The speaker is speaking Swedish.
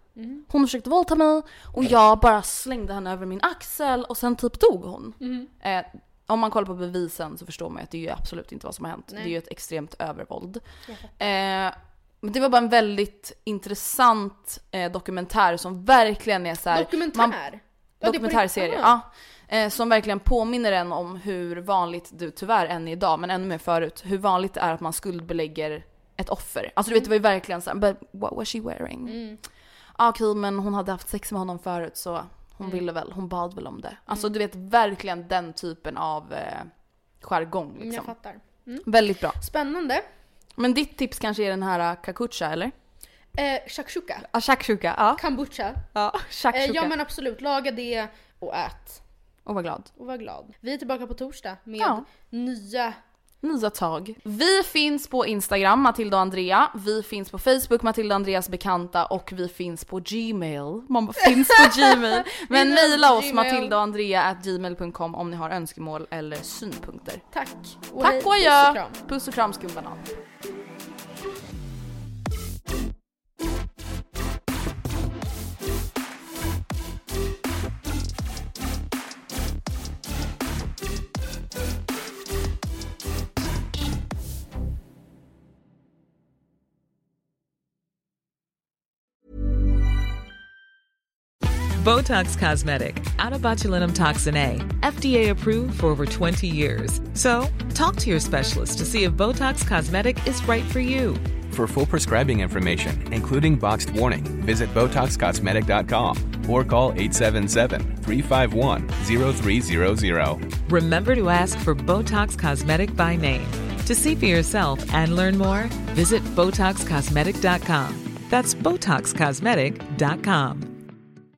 Hon försökte våldta mig och jag bara slängde henne över min axel och sen typ dog hon. Eh, om man kollar på bevisen så förstår man ju att det är ju absolut inte vad som har hänt. Nej. Det är ju ett extremt övervåld. Eh, men det var bara en väldigt intressant eh, dokumentär som verkligen är så här, Dokumentär? man- Ja, dokumentärserie, ja. Eh, som verkligen påminner en om hur vanligt, du tyvärr än idag, men ännu mer förut, hur vanligt det är att man skuldbelägger ett offer. Alltså du vet det var ju verkligen såhär, but what was she wearing? Mm. Ah, Okej men hon hade haft sex med honom förut så hon Mm. ville väl, hon bad väl om det. Alltså du vet verkligen den typen av eh, jargong Mm, Jag liksom. fattar. Väldigt bra. Spännande. Men ditt tips kanske är den här uh, kakucha eller? Eh, shakshuka. Ah, shakshuka, ja. Kombucha. Ja, Eh, shakshuka. ja men absolut, laga det och ät. Och var glad. Och var glad. Vi är tillbaka på torsdag med Ja. nya... Nya tag. Vi finns på Instagram, Matilda och Andrea. Vi finns på Facebook, Matilda och Andreas bekanta. Och vi finns på Gmail. Man bara, finns på Gmail. Men mejla oss på Gmail. Matilda och Andrea at gmail.com om ni har önskemål eller synpunkter. Tack. Och Tack och Puss adjö! kram. Puss och kram skumbanan. Botox Cosmetic, out of botulinum toxin A, FDA approved for over 20 years. So, talk to your specialist to see if Botox Cosmetic is right for you. For full prescribing information, including boxed warning, visit BotoxCosmetic.com or call 877-351-0300. Remember to ask for Botox Cosmetic by name. To see for yourself and learn more, visit BotoxCosmetic.com. That's BotoxCosmetic.com.